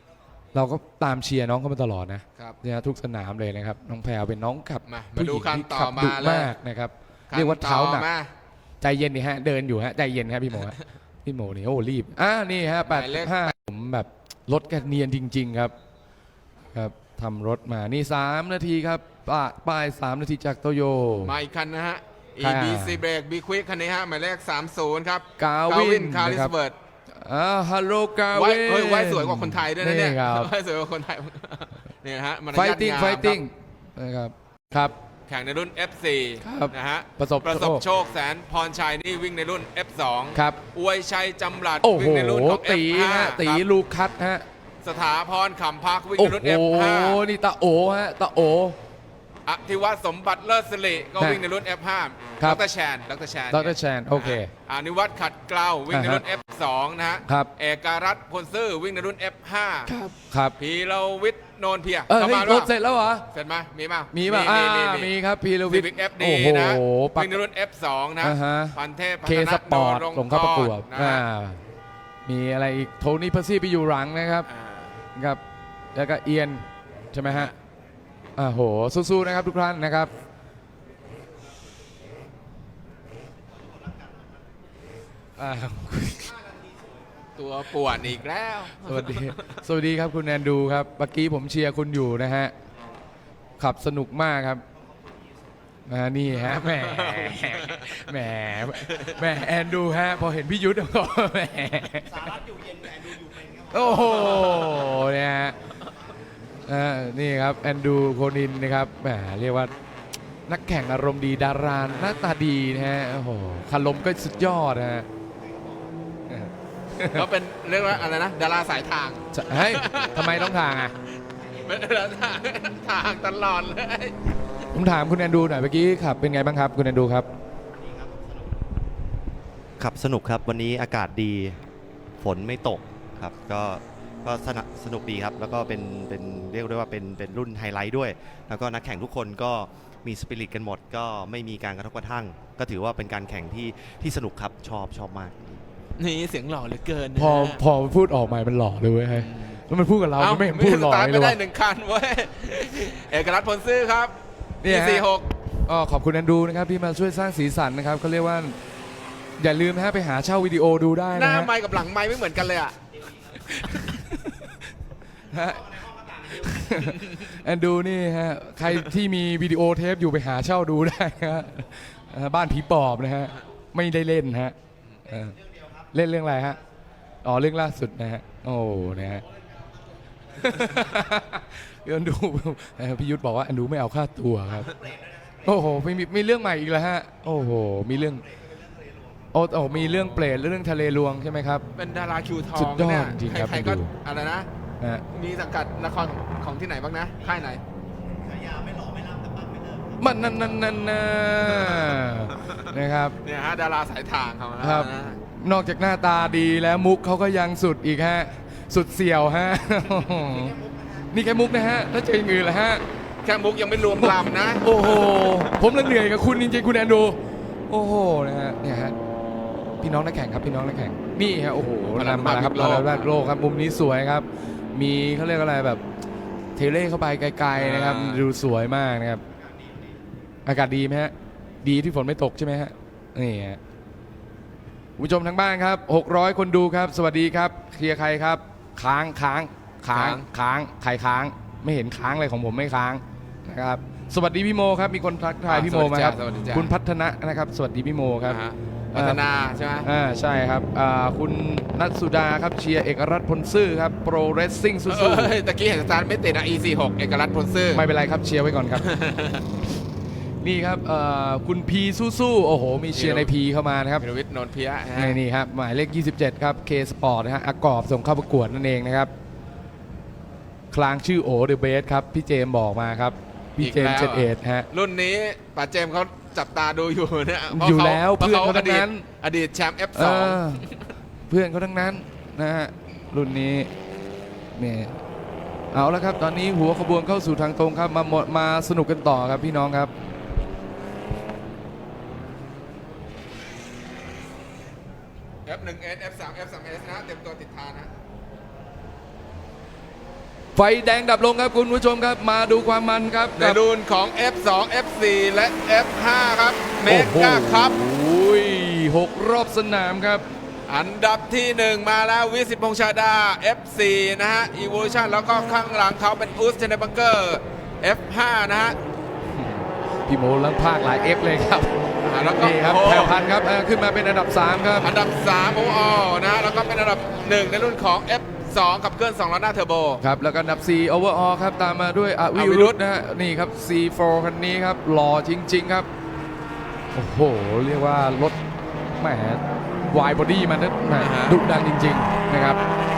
เราก็ตามเชียร์น้องเขามาตลอดนะครับ เนี่ยทุกสนามเลยนะครับ น้องแพรวเป็นน้องขับมามาผู้หดูญิงคันที่ต่อขับมาดุเลย มากนะครับ เรียกว่าเท้าหนักคัต่อมาใจเย็นนี่ฮะ เดินอยู่ฮะ ใจเย็นครับพี่หมูฮะ พี่หมูนี่โอ้รีบอ่านี่ฮะหมายเลข85ผมแบบรถกันเนียนจริง ๆ ครับ ครับทำรถมานี่ 3 นาทีครับป้ายป้าย 3 นาทีจากโตโย มาอีกคันนะฮะค่ะ EBC Break B Quick คันนี้ฮะ หมายเลข 30 ครับ กาวิน คารินะครัสบเบิร์ดอ่าฮัลโหลกาไว้วินเฮ้ยไว้สวยกว่าคนไทยด้วยนะเนี่ยครับไว้สวยกว่าคนไทยนี่นะฮะมารไฟยาทติ้งงามไฟครับติ้งนะครับ ครับ แข่งในรุ่น F4 ครับนะฮะประสบประสบโชคโชคแสนพรชัยนี่วิ่งในรุ่น F2 ครับอวยชัยจำรัดโอ้วิ่โหงในรุ่นของ ตี F5 ฮะตีครับลูกคัดฮะสถาพรขำพักวิ่งโอ้ในรุ่น โห F5 นี่ตาโอฮะตาโอ อธิวัตสมบัติเลิศสิริก็ฮะวิ่งในรุ่น F5 ครัดบรแชนดรแชนดรแชนโอเคอานิวัตรขัดเกลาวิ่งในรุ่นอ่าฮะ F2 นะฮะครับ เอกรัตน์พลซื่อวิ่งในรุ่น F5 ครับครับพีรวิทย์โนนเพียเออเข้าเฮ้ยมารถเสร็จแล้วเหรอ เสร็จไหมมีเปล่ามีมีป่ะอ่ามีมีครับพีรวิซีทวิกย์เอฟโอ้ดีโหนะปักวิ่งในรุ่น F2 นะอ่าฮะ พันเทพพัเคฒนสปอร์ตโนงลงเข้าประกวดนะอ่ามีอะไรอีกโทนี่เพอร์ซี่ไปอยู่หลังนะครับอ่า ครับแล้วก็เอียนใช่ไหมฮะ อ่าโห สู้ๆนะครับทุกท่านนะครับอ่าตัวปวดอีกแล้ว สวัสดี สวัสดีครับคุณแอนดูครับ เมื่อกี้ผมเชียร์คุณอยู่นะฮะ ขับสนุกมากครับมานี่ฮะแหมแหมแหมแอนดูฮะ พอเห็นพี่ยุทธก็แหมสารัตอยู่เย็นแอนดูอยู่เป็นโอ้โหเนี่ยฮะ อ่านี่ครับแอนดูโคนินนะครับแหมเรียกว่านักแข่งอารมณ์ดีดาราหน้าตาดีนะฮะโอ้โหคารมก็สุดยอดนะฮะก็เป็นเรียกว่าอะไรนะดาราสายทางจะเฮ้ยทำไมต้องทางอะเป็นดาราทางทางตลอดเลยผมถามคุณแอนดูหน่อยเมื่อกี้ขับเป็นไงบ้างครับ คุณแอนดูครับ ขับสนุกครับวันนี้อากาศดี ฝนไม่ตกครับก็ ก็สนกสนุกดีครับ แล้วก็เป็นเป็นเรียกได้ว่าเป็นเป็นรุ่นไฮไลท์ด้วย แล้วก็นักแข่งทุกคนก็มีสปิริตกันหมด ก็ไม่มีการกระทบกระทั่ง ก็ถือว่าเป็นการแข่งที่ที่สนุกครับชอบชอบมาก นี่เสียงหล่อเหลือเกินนะพอพอพูดออกมามันหล่อเลยเว้ยเฮ้ยแล้วมันพูดกับเราอ้มันไม่เห็นพูดหล่อสตาร์ทเลยไม่ได้ว่ะ หนึ่งคันเว้ยเอกรัตน์พลซื่อครับเนี่ยฮะ สี่หก ก็ขอบคุณแอนดูนะครับที่มาช่วยสร้างสีสันนะครับเขาเรียกว่า อย่าลืมนะฮะไปหาเช่าวิดีโอดูได้หนะน้าฮะ ไม้กับหลังไม้ไม่เหมือนกันเลยอะ ฮะแอนดูนี่ฮะใครที่มีวิดีโอเทปอยู่ไปหาเช่าดูได้นะฮะเอ่อบ้านผีปอบนะฮะไม่ได้เล่นฮะเออเล่นเรื่องอะไรฮะอ๋อเรื่องล่าสุดนะฮะโอ้นะฮะพี่อันดูเอ่อพี่ยุทธบอกว่าอันดูไม่เอาค่าตัวครับ โอ้โหมีมีมีเรื่องใหม่อีกแล้วฮะ โอ้โห มีเรื่องโอ้โอ้มีเรื่องเปรตและเรื่องทะเลลวงใช่ไหมครับ เป็นดาราคิวทองสุดยอดเนี่ยจริงครับใครๆก็ดู อะไรนะ นะฮะมีสังกัดละครของที่ไหนบ้างนะ ค่ายไหน มันนั่นนั่นนั่นนะนะครับ เนี่ยฮะดาราสายทางเขานะครับ นะนอกจากหน้าตาดีแล้วมุกเขาก็ยังสุดอีกฮะ สุดเสี่ยวฮะนี่แค่มุกนะฮะ ถ้าเจออย่างอื่นล่ะฮะ แค่มุกยังไม่รวมลำนะ โอ้โห ผมละเหนื่อยกับคุณจริงๆ คุณแอนดู โอ้โห นะฮะ เนี่ยฮะ พี่น้องนักแข่งครับ พี่น้องนักแข่ง นี่ฮะ โอ้โหพลังมาแล้วครับโลกมาแล้วโลกครับ มุมนี้สวยครับ มีเขาเรียกอะไรแบบเทเลเข้าไปไกลๆนะครับดูสวยมากนะครับ อากาศดีไหมฮะ ดีที่ฝนไม่ตกใช่ไหมฮะ นี่ฮะคุณผู้ชมทางบ้านครับ 600 คนดูครับ สวัสดีครับ เคลียร์ใครครับ ค้างค้างค้างค้างใครค้าง ไม่เห็นค้างเลยของผมไม่ค้างนะครับ สวัสดีพี่โมครับ มีคนทักทายพี่โมมาครับสวัสดีจ้าคุณพัฒนะนะครับ สวัสดีพี่โมครับนะฮะ พัฒนาใช่ไหมอ่าใช่ครับอ่าคุณนัทสุดาครับเชียร์เอกรัตน์พลซื่อครับโปรเรสซิ่งสู้เอ้ยตะกี้เห็นสตาร์ทไม่ติดนะ EC6 เอกรัตน์พลซื่อๆไม่เป็นไรครับเชียร์ไว้ก่อนครับ นี่ครับเอ่อคุณพีสู้ๆโอ้โห มีเชียร์ในพีเข้ามานะครับ พิรวิทย์นนท์เพียะนี่นี่ครับหมายเลข 27 ครับ K Sport นะฮะอากอบส่งเข้าประกวดนั่นเองนะครับ คลางชื่อโอเดอะเบสครับ พี่เจมส์บอกมาครับ พี่เจมส์เจ็ดเอ็ดฮะ รุ่นนี้ป๋าเจมส์เขา จับตาดูอยู่เนี่ยเพราะอยู่แล้วพราะเพื่อนเขาทั้งนั้น อดีตอดีตแชมป์ เอ F2 อเพื่อนเขาทั้งนั้นนะฮะรุ่นนี้นี่เอาแล้วครับ ตอนนี้หัวขบวนเข้าสู่ทางตรงครับมาหมดมาสนุกกันต่อครับพี่น้องครับ F1S F3 F3S นะเต็มตัวติดทานนะ ไฟแดงดับลงครับคุณผู้ชมครับ มาดูความมันครับในรุ่นของ F2 F4 และ F5 ครับเมโอ้โหกาครับอุ้ยหกรอบสนามครับ อันดับที่ 1 มาแล้ววิสิตพงษ์ชาดา F4 นะฮะ Evolution แล้วก็ข้างหลังเขาเป็นอุสเทนบังเกอร์ F5 นะฮะ พี่โมลังภาคหลายเอฟเลยครับอ่าแล้วก็นี่ครับโอ้ แพรวพันธุ์ครับเอ่อขึ้นมาเป็นอันดับ 3 ครับ อันดับ3โออนะฮะแล้วก็เป็นอันดับ 1 ในรุ่นของ F2 กับเครื่อง2ล้อหน้าเทอร์โบ ครับ แล้วก็อันดับ 4 overall ครับ ตามมาด้วยอวิอวิรุรุธ ธนะฮะนี่ครับ C4 คันนี้ครับหล่อจริง ๆ ครับ โอ้โห เรียกว่ารถแหมวายบอดี้มันนั้นแหมดุดันจริง ๆ นะครับ